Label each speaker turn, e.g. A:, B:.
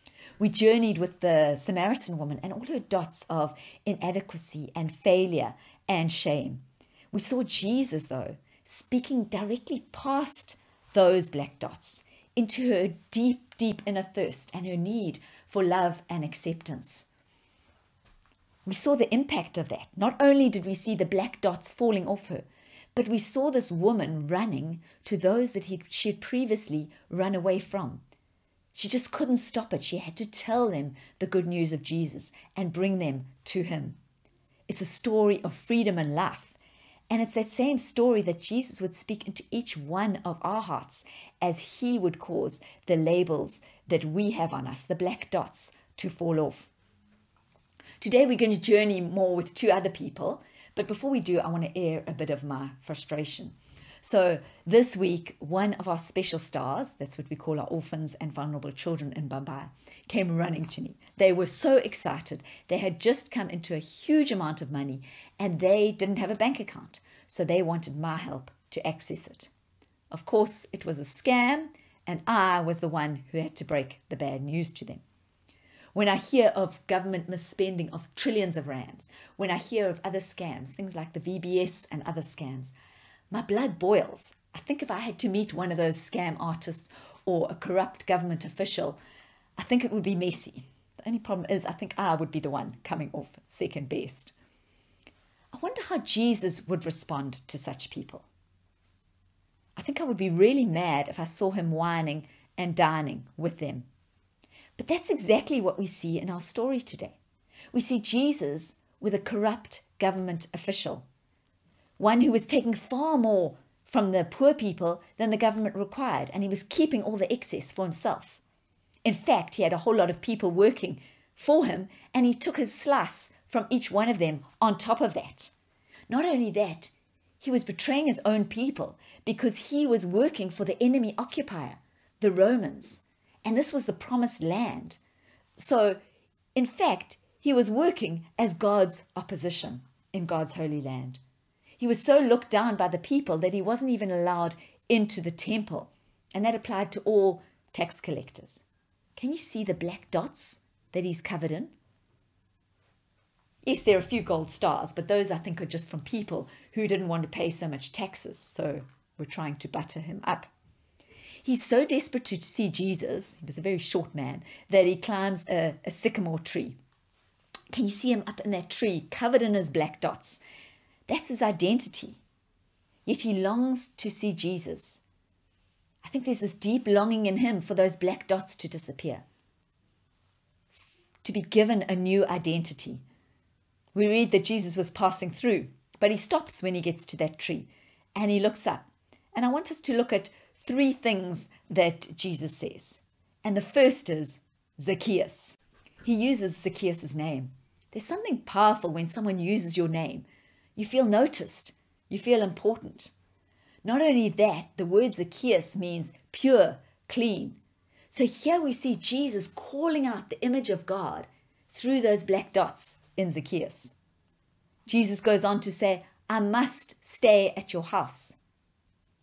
A: We journeyed with the Samaritan woman and all her dots of inadequacy and failure and shame. We saw Jesus, though, speaking directly past those black dots into her deep, deep inner thirst and her need for love and acceptance. We saw the impact of that. Not only did we see the black dots falling off her, but we saw this woman running to those that he, she had previously run away from. She just couldn't stop it. She had to tell them the good news of Jesus and bring them to him. It's a story of freedom and life. And it's that same story that Jesus would speak into each one of our hearts as he would cause the labels that we have on us, the black dots, to fall off. Today we're going to journey more with two other people, but before we do, I want to air a bit of my frustration. So this week, one of our special stars, that's what we call our orphans and vulnerable children in Bambai, came running to me. They were so excited. They had just come into a huge amount of money and they didn't have a bank account. So they wanted my help to access it. Of course, it was a scam and I was the one who had to break the bad news to them. When I hear of government misspending of trillions of rands, when I hear of other scams, things like the VBS and other scams, my blood boils. I think if I had to meet one of those scam artists or a corrupt government official, I think it would be messy. The only problem is, I think I would be the one coming off second best. I wonder how Jesus would respond to such people. I think I would be really mad if I saw him wining and dining with them. But that's exactly what we see in our story today. We see Jesus with a corrupt government official, one who was taking far more from the poor people than the government required, and he was keeping all the excess for himself. In fact, he had a whole lot of people working for him, and he took his slice from each one of them on top of that. Not only that, he was betraying his own people because he was working for the enemy occupier, the Romans, and this was the promised land. So, in fact, he was working as God's opposition in God's holy land. He was so looked down by the people that he wasn't even allowed into the temple, and that applied to all tax collectors. Can you see the black dots that he's covered in? Yes, there are a few gold stars, but those I think are just from people who didn't want to pay so much taxes, so we're trying to butter him up. He's so desperate to see Jesus, he was a very short man, that he climbs a, a sycamore tree. Can you see him up in that tree, covered in his black dots? That's his identity. Yet he longs to see Jesus. I think there's this deep longing in him for those black dots to disappear, to be given a new identity. We read that Jesus was passing through, but he stops when he gets to that tree and he looks up. And I want us to look at three things that Jesus says. And the first is Zacchaeus. He uses Zacchaeus' name. There's something powerful when someone uses your name. You feel noticed, you feel important. Not only that, the word Zacchaeus means pure, clean. So here we see Jesus calling out the image of God through those black dots in Zacchaeus. Jesus goes on to say, I must stay at your house.